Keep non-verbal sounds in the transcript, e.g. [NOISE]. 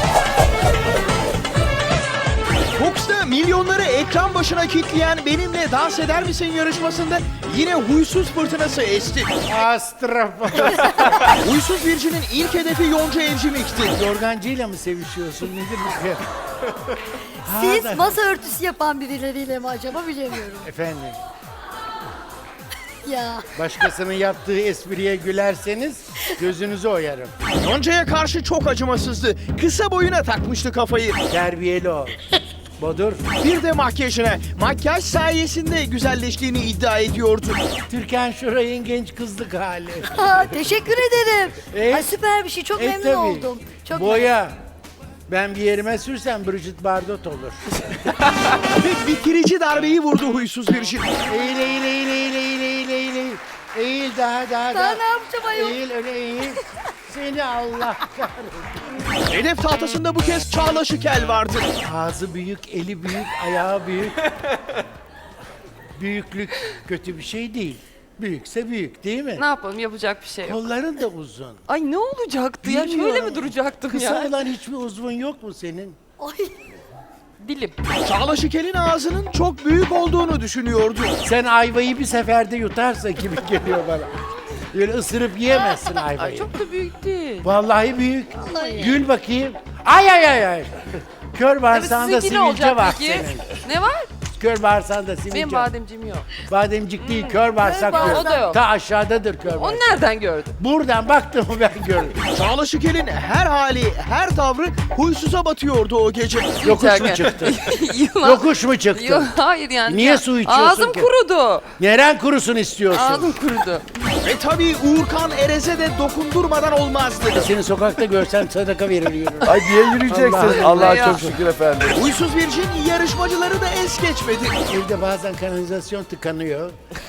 ekran başına kitleyen Benimle Dans Eder Misin yarışmasında yine huysuz fırtınası esti. Astrafa. [LAUGHS] Huysuz Virgin'in ilk hedefi Yonca Evcimik'ti. Yorgancıyla mı sevişiyorsun? Nedir bu kıyafet? [LAUGHS] Siz da- masa örtüsü yapan birileriyle mi acaba bilemiyorum. Efendim, [LAUGHS] Ya başkasının yaptığı espriye gülerseniz gözünüzü oyarım. Yonca'ya karşı çok acımasızdı. Kısa boyuna takmıştı kafayı. Terbiyeli ol. Bodur. Bir de makyajına. Makyaj sayesinde güzelleştiğini iddia ediyordu. Türkan Şoray'ın genç kızlık hali. Ha, teşekkür ederim. E? Ay, süper bir şey. Çok E, memnun tabii. oldum. Çok Boya. Ben bir yerime sürsem Brigitte Bardot olur. Ve [LAUGHS] bitirici darbeyi vurdu huysuz Virgin. Eğil eğil eğil eğil eğil eğil eğil eğil. Eğil daha daha Daha daha. ne yapacağım ayol? Eğil öyle eğil. Seni Allah kahretsin. Hedef tahtasında bu kez Çağla Şikel vardı. Ağzı büyük, eli büyük, ayağı büyük. Büyüklük kötü bir şey değil. Büyükse büyük değil mi? Ne yapalım yapacak bir şey yok. Kolların da uzun. Ay ne olacaktı ya? Şöyle Bilmiyorum. mi duracaktım Kısa ya? olan hiçbir uzvun yok mu senin? Ay, Dilim. Çağla Şikel'in ağzının çok büyük olduğunu düşünüyordu. Sen ayvayı bir seferde yutarsa gibi geliyor bana. Böyle ısırıp yiyemezsin Ay ayvayı. çok da büyük değil. Vallahi büyük. Gül bakayım. Ay ay ay ay. Kör bağırsağında sizinki ne sivilce olacak var peki? senin. Ne var? Kör bağırsağında sivilce. Benim bademciğim yok. Bademcik değil, kör bağırsak diyor. O da yok. Ta aşağıdadır kör Onu bağırsak. nereden gördün? Buradan baktım [LAUGHS] ben gördüm. Çağla Şikel'in her hali, her tavrı huysuza batıyordu o gece. Yokuş mu İçerken. çıktı? [LAUGHS] Yılan. Yokuş mu çıktı? Yok hayır yani. Niye Ya, su içiyorsun Ağzım ki? kurudu. Neren kurusun istiyorsun? Ağzım kurudu. Ve tabii Uğurkan Erez'e de dokundurmadan olmazdı. Seni sokakta görsem sadaka verir yürürüm. Ay diye yürüyeceksiniz. Allah Allah'a ya. çok şükür efendim. Huysuz Virgin yarışmacıları da es geçmedi. Evde bazen kanalizasyon tıkanıyor.